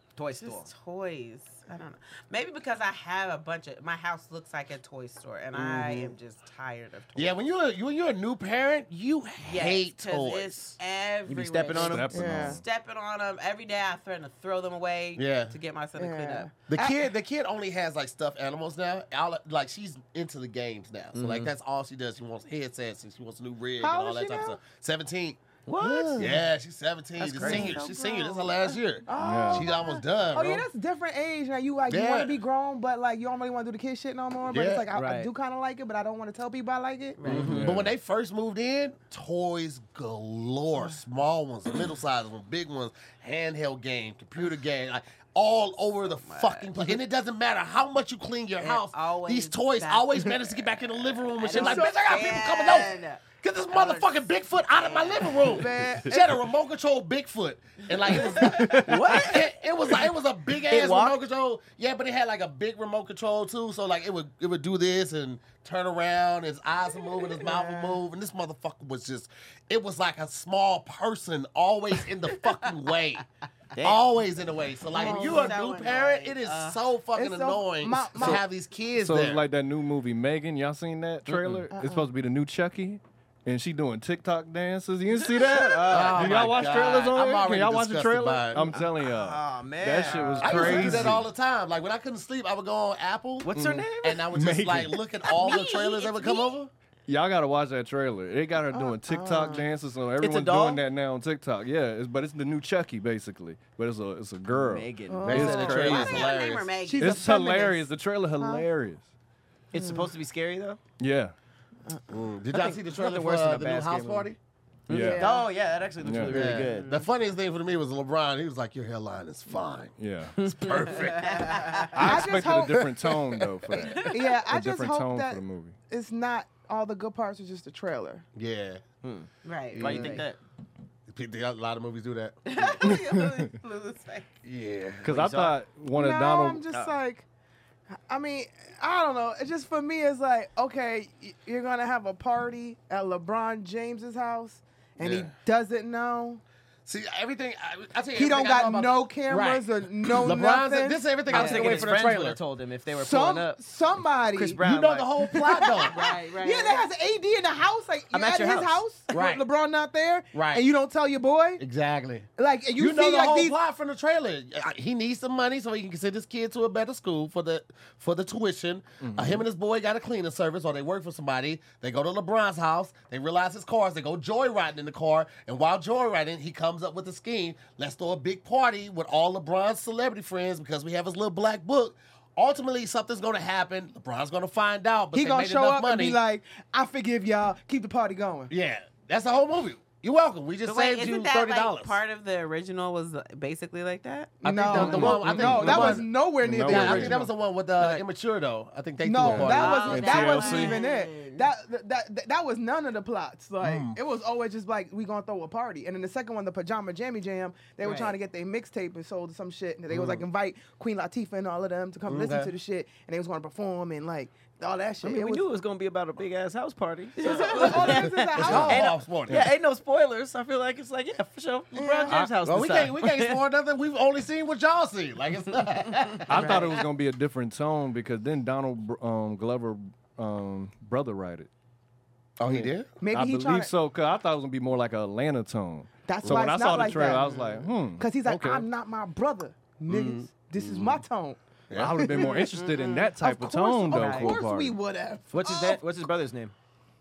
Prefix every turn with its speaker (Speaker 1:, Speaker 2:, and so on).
Speaker 1: Toy store.
Speaker 2: Just toys. I don't know. Maybe because I have a bunch of my house looks like a toy store, and I am just tired of toys.
Speaker 3: Yeah, when you're a, when you're a new parent, you
Speaker 2: Yes,
Speaker 3: hate
Speaker 2: 'cause
Speaker 3: toys.
Speaker 2: It's everywhere.
Speaker 1: You be stepping on them.
Speaker 4: Stepping on
Speaker 5: Yeah.
Speaker 4: it.
Speaker 2: Stepping on them every day. I threaten to throw them away.
Speaker 3: Yeah.
Speaker 2: To get my son to clean
Speaker 5: Yeah.
Speaker 2: up.
Speaker 3: The kid, the kid only has like stuffed animals now. All- like she's into the games now, so
Speaker 4: Mm-hmm.
Speaker 3: like that's all she does. She wants headsets and she wants a new rig
Speaker 5: How
Speaker 3: and
Speaker 5: old
Speaker 3: all
Speaker 5: is
Speaker 3: that
Speaker 5: she
Speaker 3: type of
Speaker 5: now?
Speaker 3: stuff. Seventeen.
Speaker 1: What?
Speaker 3: Yeah, she's seventeen.
Speaker 1: That's
Speaker 3: she's
Speaker 1: crazy.
Speaker 3: senior.
Speaker 5: So
Speaker 3: She's senior. This is her
Speaker 5: grown.
Speaker 3: last year.
Speaker 4: Yeah.
Speaker 3: She's almost done.
Speaker 5: Oh
Speaker 3: bro.
Speaker 5: yeah, that's different age. Now you like you
Speaker 3: Yeah.
Speaker 5: want to be grown, but like you don't really want to do the kid shit no more. But
Speaker 3: Yeah.
Speaker 5: it's like I, I
Speaker 1: Right.
Speaker 5: do kind of like it, but I don't want to tell people I like it.
Speaker 4: Yeah.
Speaker 3: But when they first moved in, toys galore. Small ones, middle sized ones, big ones, handheld game, computer game, like all over the fucking place. And it doesn't matter how much you clean your house,
Speaker 2: always
Speaker 3: these toys
Speaker 2: back-
Speaker 3: always manage to get back in the living room and shit.
Speaker 2: don't
Speaker 3: Like, bitch, I got people coming over.
Speaker 2: understand.
Speaker 3: Get this motherfucking Bigfoot out of my living room.
Speaker 5: Man.
Speaker 3: She had a remote control Bigfoot. And like it was what? It, it was like it was a big ass
Speaker 1: walked?
Speaker 3: remote control. Yeah, but it had like a big remote control too. So like it would it would do this and turn around, his eyes would move and his mouth would move. And this motherfucker was just it was like a small person always in the fucking way. Always in the way. So like if you're a
Speaker 2: so
Speaker 3: new parent,
Speaker 2: annoying.
Speaker 3: it is so fucking
Speaker 5: It's so-
Speaker 3: annoying
Speaker 5: my- my-
Speaker 3: to have these kids
Speaker 4: So
Speaker 3: there.
Speaker 4: it's like that new movie Megan. Y'all seen that trailer?
Speaker 3: Uh-uh.
Speaker 4: It's supposed to be the new Chucky. And she doing TikTok dances. You didn't see that? Uh,
Speaker 3: Oh
Speaker 4: do
Speaker 3: my
Speaker 4: y'all watch
Speaker 3: God.
Speaker 4: trailers on
Speaker 3: I'm
Speaker 4: here? Can
Speaker 3: already
Speaker 4: y'all watch the
Speaker 3: disgusted
Speaker 4: trailer?
Speaker 3: by it. Uh-uh.
Speaker 4: I'm telling y'all.
Speaker 6: Oh man,
Speaker 4: That shit was
Speaker 3: I used to do
Speaker 4: crazy.
Speaker 3: that all the time. Like when I couldn't sleep, I would go on Apple.
Speaker 1: What's her name?
Speaker 3: And I would just
Speaker 4: Megan.
Speaker 3: like look at all the
Speaker 2: Me,
Speaker 3: trailers that
Speaker 2: it's
Speaker 3: would come
Speaker 2: me.
Speaker 3: over.
Speaker 4: Y'all gotta watch that trailer. They got her
Speaker 3: Uh-uh.
Speaker 4: doing TikTok dances, so everyone's
Speaker 1: doll?
Speaker 4: doing that now on TikTok. Yeah, it's, but it's the new Chucky basically. But it's a it's a girl.
Speaker 1: Megan.
Speaker 4: It's
Speaker 3: They said the
Speaker 4: crazy.
Speaker 3: trailer is
Speaker 2: Why do y'all name her
Speaker 3: hilarious.
Speaker 2: Maggie?
Speaker 5: She's a
Speaker 4: It's
Speaker 5: feminist.
Speaker 4: hilarious. The trailer hilarious.
Speaker 1: It's supposed to be scary though.
Speaker 4: Yeah.
Speaker 3: Did y'all see the trailer
Speaker 1: nothing
Speaker 3: for
Speaker 1: worse than
Speaker 3: uh,
Speaker 1: a
Speaker 3: the new
Speaker 1: basket
Speaker 3: house
Speaker 1: movie.
Speaker 3: party?
Speaker 4: Yeah.
Speaker 1: Oh yeah, that actually looks
Speaker 4: Yeah.
Speaker 1: really really
Speaker 3: Yeah.
Speaker 1: good.
Speaker 3: The funniest thing for me was LeBron. He was like, "Your hairline is fine.
Speaker 4: Yeah.
Speaker 3: It's perfect."
Speaker 4: I
Speaker 5: just
Speaker 4: expected
Speaker 5: hope-
Speaker 4: a different tone though for that.
Speaker 5: Yeah, I
Speaker 4: A
Speaker 5: just
Speaker 4: different
Speaker 5: hope
Speaker 4: tone
Speaker 5: that
Speaker 4: for the movie.
Speaker 5: it's not all the good parts are just the trailer.
Speaker 3: yeah.
Speaker 2: Right.
Speaker 1: Why you think that?
Speaker 3: People- A lot of movies do that. Yeah.
Speaker 4: Because I thought one of
Speaker 5: no,
Speaker 4: Donald
Speaker 5: I'm just like, I mean, I don't know. It's just for me, it's like, okay, y- you're gonna have a party at LeBron James's house, and he
Speaker 3: Yeah.
Speaker 5: doesn't know.
Speaker 3: See everything. I, I tell you
Speaker 5: He don't
Speaker 3: everything I
Speaker 5: got
Speaker 3: know about-
Speaker 5: no cameras or no
Speaker 3: LeBron.
Speaker 5: nothing.
Speaker 3: said- This is everything
Speaker 1: I
Speaker 3: I
Speaker 1: was
Speaker 3: took
Speaker 1: thinking
Speaker 3: away
Speaker 1: his
Speaker 3: from the
Speaker 1: friends would
Speaker 3: trailer.
Speaker 1: have told him if they were pulling
Speaker 5: Some
Speaker 1: up.
Speaker 5: somebody.
Speaker 1: Chris
Speaker 3: You
Speaker 1: Brown,
Speaker 3: know
Speaker 1: like,
Speaker 3: the whole plot though.
Speaker 2: Right, right.
Speaker 5: Yeah, that has an AD in the house. Like
Speaker 1: I'm
Speaker 5: you're
Speaker 1: at
Speaker 5: at,
Speaker 1: your
Speaker 5: his
Speaker 1: house.
Speaker 5: house.
Speaker 1: Right.
Speaker 5: LeBron not there.
Speaker 1: Right.
Speaker 5: And you don't tell your boy.
Speaker 3: Exactly.
Speaker 5: Like and you,
Speaker 3: You, know
Speaker 5: see
Speaker 3: the
Speaker 5: like
Speaker 3: whole
Speaker 5: these.
Speaker 3: plot from the trailer. Uh, He needs some money so he can send his kid to a better school for the for the tuition.
Speaker 5: Mm-hmm.
Speaker 3: Uh, him and his boy got a cleaning service, or they work for somebody. They go to LeBron's house. They realize his cars. They go joyriding in the car, and while joyriding, he comes up with a scheme. Let's throw a big party with all LeBron's celebrity friends because we have his little black book. Ultimately, something's going to happen. LeBron's going to find out, but
Speaker 5: He
Speaker 3: they
Speaker 5: gonna
Speaker 3: made
Speaker 5: show
Speaker 3: enough
Speaker 5: up and
Speaker 3: money.
Speaker 5: be like, "I forgive y'all. Keep the party going."
Speaker 3: "Yeah, that's the whole movie." You're welcome. We just
Speaker 2: But wait,
Speaker 3: saved you
Speaker 2: isn't
Speaker 3: thirty
Speaker 2: that
Speaker 3: dollars.
Speaker 2: like part of the original was basically like that?
Speaker 3: I think
Speaker 5: no,
Speaker 3: the- the one- I think
Speaker 5: no,
Speaker 3: the
Speaker 5: that
Speaker 3: one-
Speaker 5: was nowhere near
Speaker 4: No,
Speaker 5: the
Speaker 3: yeah, I
Speaker 5: original.
Speaker 3: think that was the one with uh, immature though. I think they threw a
Speaker 5: No,
Speaker 3: party.
Speaker 5: that
Speaker 2: Oh,
Speaker 5: wasn't
Speaker 4: that's
Speaker 5: that wasn't
Speaker 4: right.
Speaker 5: even it. That, that that that was none of the plots. Like
Speaker 4: Mm.
Speaker 5: it was always just like we gonna throw a party. And then the second one, the pajama jammy jam, they were
Speaker 1: Right.
Speaker 5: trying to get their mixtape and sold some shit. And they was like
Speaker 4: Mm.
Speaker 5: invite Queen Latifah and all of them to come listen
Speaker 3: Okay.
Speaker 5: to the shit. And they was gonna perform and like all that shit.
Speaker 1: I mean,
Speaker 5: it
Speaker 1: we
Speaker 5: was,
Speaker 1: knew it was gonna be about a big ass house party. So-
Speaker 5: it was all that was in the
Speaker 3: It's
Speaker 5: house.
Speaker 3: all
Speaker 1: Ain't no-
Speaker 3: off sporting.
Speaker 1: yeah, ain't no spoilers. I feel like it's like yeah, for sure. LeBron James' house.
Speaker 3: Well,
Speaker 1: this
Speaker 3: we can't we
Speaker 1: time.
Speaker 3: can't spoil nothing. We've only seen what y'all see. Like it's not.
Speaker 4: I thought it was gonna be a different tone because then Donald Br- um, Glover um, brother write it.
Speaker 3: oh, he did.
Speaker 5: Maybe
Speaker 4: I
Speaker 5: he trying
Speaker 4: believe so. Cause I thought it was gonna be more like a Atlanta tone.
Speaker 5: That's
Speaker 4: so
Speaker 5: why
Speaker 4: when
Speaker 5: it's
Speaker 4: I saw
Speaker 5: not
Speaker 4: the
Speaker 5: like
Speaker 4: trailer,
Speaker 5: that. Mm-hmm.
Speaker 4: I was like, hmm.
Speaker 5: Because he's like,
Speaker 4: okay. Mm.
Speaker 5: I'm not my brother, niggas. This is my tone.
Speaker 4: I would have been more interested in that type of,
Speaker 5: Of course,
Speaker 4: tone, though.
Speaker 5: of
Speaker 4: for a
Speaker 5: course
Speaker 4: party.
Speaker 5: we would have.
Speaker 1: What's his dad? What's his brother's name?